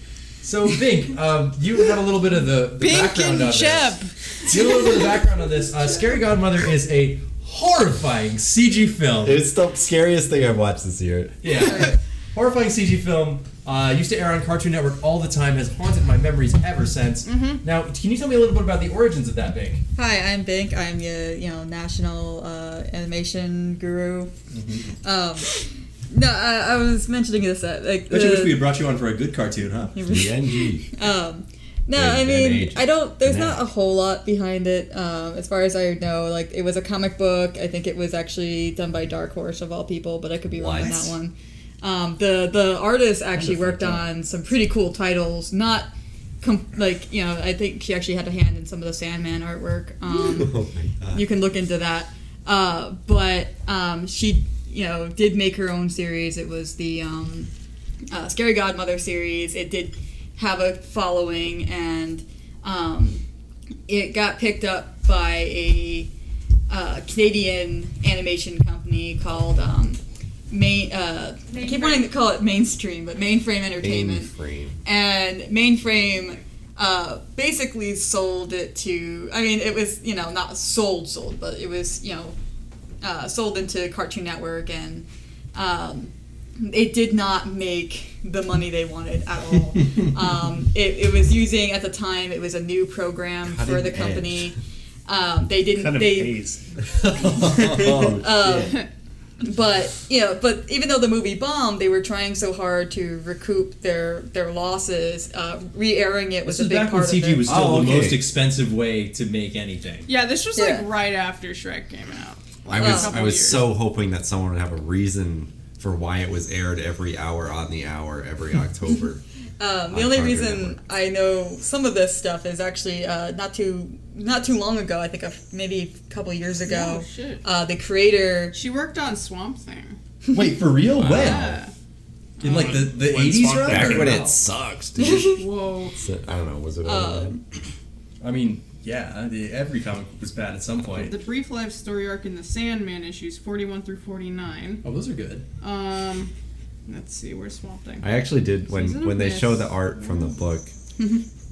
So, Bink, um, you had a little bit of the, the Pink background on and Jeb. this. You had a little bit of background on this. Uh, Scary Godmother is a horrifying CG film. It's the scariest thing I've watched this year. Yeah. Horrifying CG film. Uh, used to air on Cartoon Network all the time. Has haunted my memories ever since. Mm-hmm. Now, can you tell me a little bit about the origins of that thing? Hi, I'm Bink. I'm the you know national uh, animation guru. Mm-hmm. Um, no, I, I was mentioning this at like the- had brought you on for a good cartoon, huh? DNG. Um, no, Good I mean age. I don't. There's not Yeah. a whole lot behind it, um, as far as I know. Like it was a comic book. I think it was actually done by Dark Horse of all people, but I could be wrong on What? that one. Um, the the artist actually Wonderful, worked yeah. on some pretty cool titles. Not com- like you know I think she actually had a hand in some of the Sandman artwork. Um, Oh my god. you can look into that. Uh, but um, she, you know, did make her own series. It was the um, uh, Scary Godmother series. It did have a following, and um, it got picked up by a uh, Canadian animation company called um, Main. Uh, I keep wanting to call it mainstream, but Mainframe Entertainment Mainframe. and mainframe uh, basically sold it to i mean it was you know not sold sold but it was you know uh, sold into cartoon network and um, it did not make the money they wanted at all um, it, it was using at the time it was a new program for Cutting the company um, they didn't Kind of they haze. um, but you know, but even though the movie bombed, they were trying so hard to recoup their their losses. Uh, re-airing it was This was a big back when part of CG it. was still Oh, the okay. most expensive way to make anything. Yeah, this was Yeah. like right after Shrek came out. I Well, was a I couple was years. so hoping that someone would have a reason for why it was aired every hour on the hour every October. um, the on only Cartoon reason Network. I know some of this stuff is actually uh, not too not too long ago. I think a, maybe a couple years ago. Oh, shit. Uh, the creator She worked on Swamp Thing. Wait, for real? When? Yeah. In like the, the When 80s Swamp run? Thing Back or when no? it sucks, dude. Whoa. So, I don't know. Um, Was it? over then? I mean, yeah, the, every comic book was bad at some point. The brief life story arc in the Sandman issues, 41 through 49. Oh, those are good. Um, let's see, where's Swamp Thing? I actually did Season when of when they Mist. show the art from the book.